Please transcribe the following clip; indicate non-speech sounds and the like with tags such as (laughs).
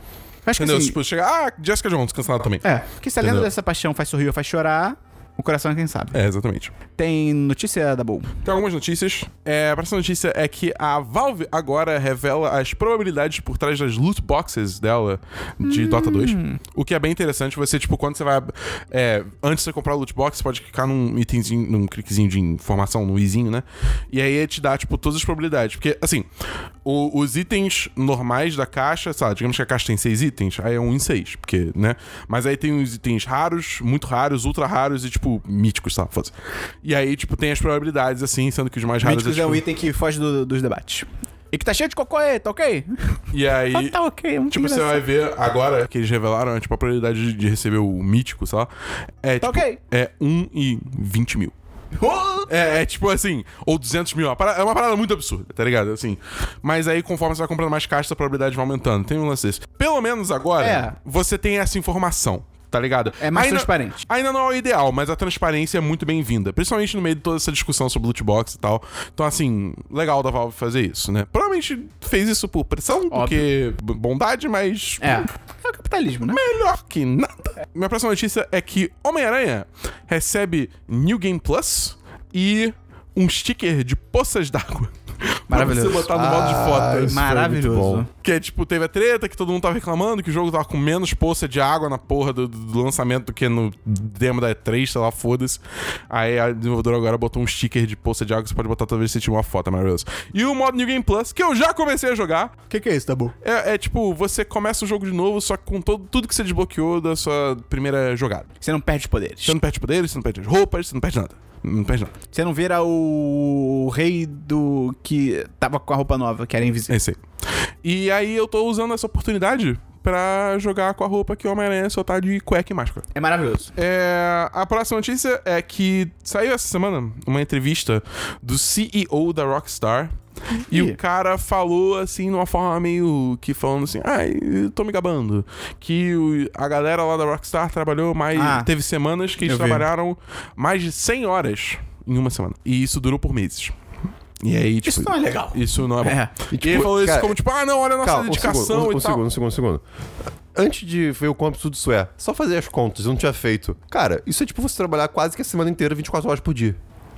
Acho que Entendeu? assim, Tipo, chegar, ah, Jessica Jones cancelada também. é, porque se a lenda Entendeu? dessa paixão faz sorrir ou faz chorar, o coração é quem sabe. É, exatamente. Tem notícia da Bull. Tem algumas notícias. É, a próxima notícia é que a Valve agora revela as probabilidades por trás das loot boxes dela de Dota 2. O que é bem interessante. Você, tipo, quando você vai. é, antes de você comprar o loot box, você pode clicar num itemzinho, num cliquezinho de informação, num izinho, né? E aí ele te dá, tipo, todas as probabilidades. Porque, assim, o- os itens normais da caixa, sei lá, digamos que a caixa tem seis itens, aí é um em seis, porque, né? Mas aí tem os itens raros, muito raros, ultra raros e, tipo, míticos, sabe? Foda-se. E aí, tipo, tem as probabilidades, assim, sendo que os mais raros. Míticos é tipo- um item que foge do- dos debates. E que tá cheio de cocô, tá ok? E aí. Ah, (laughs) tá ok, é muito Tipo, você engraçado. vai ver agora que eles revelaram, tipo, a probabilidade de- de receber o mítico, sei lá. É, Tá tipo, ok. é 1 e 20 mil. É, é tipo assim, ou 200 mil. é uma parada- É uma parada muito absurda, tá ligado? Assim. Mas aí, conforme você vai comprando mais caixas, a probabilidade vai aumentando. Tem um lance desse. Pelo menos agora, É. você tem essa informação. Tá ligado? É mais Ainda- transparente. Ainda não é o ideal, mas a transparência é muito bem-vinda. Principalmente no meio de toda essa discussão sobre loot box e tal. Então, assim, legal da Valve fazer isso, né? Provavelmente fez isso por pressão, porque b- bondade, mas É. É o capitalismo, né? melhor que nada. Minha próxima notícia é que Homem-Aranha recebe New Game Plus e um sticker de poças d'água. (laughs) Maravilhoso. pra você botar no modo Ah, de foto. isso foi Maravilhoso. muito bom. Que é tipo, teve a treta que todo mundo tava reclamando que o jogo tava com menos poça de água na porra do, do lançamento do que no demo da E3, sei lá, foda-se. Aí a desenvolvedora agora botou um sticker de poça de água que você pode botar toda vez que você tira uma foto, é maravilhoso. E o modo New Game Plus, que eu já comecei a jogar. O que, que é isso, Tabu? É, é tipo, você começa o jogo de novo, só que com todo, tudo que você desbloqueou da sua primeira jogada. Você não perde os poderes. Você não perde poderes, você não perde as roupas, você não perde nada. Não perde nada. Você não vira o rei do. que tava com a roupa nova, que era É invisível. isso aí. E aí eu tô usando essa oportunidade pra jogar com a roupa que o Homem-Aranha só tá de cueca e máscara. É maravilhoso. É, a próxima notícia é que saiu essa semana uma entrevista do CEO da Rockstar. E Ih. o cara falou assim, de uma forma meio que falando assim: Ai, eu tô me gabando. Que o- a galera lá da Rockstar trabalhou mais. Ah. teve semanas que eles Eu vi. trabalharam mais de 100 horas em uma semana. E isso durou por meses. E aí, tipo. não é legal. Isso não é bom. É. E, tipo, ele falou isso cara, como tipo: Ah, não, olha a nossa Calma, um dedicação segundo, um, e um tal. segundo, um segundo, um segundo. Antes de ver o quão absurdo isso é, só fazer as contas, eu não tinha feito. Cara, isso é tipo você trabalhar quase que a semana inteira, 24 horas por dia.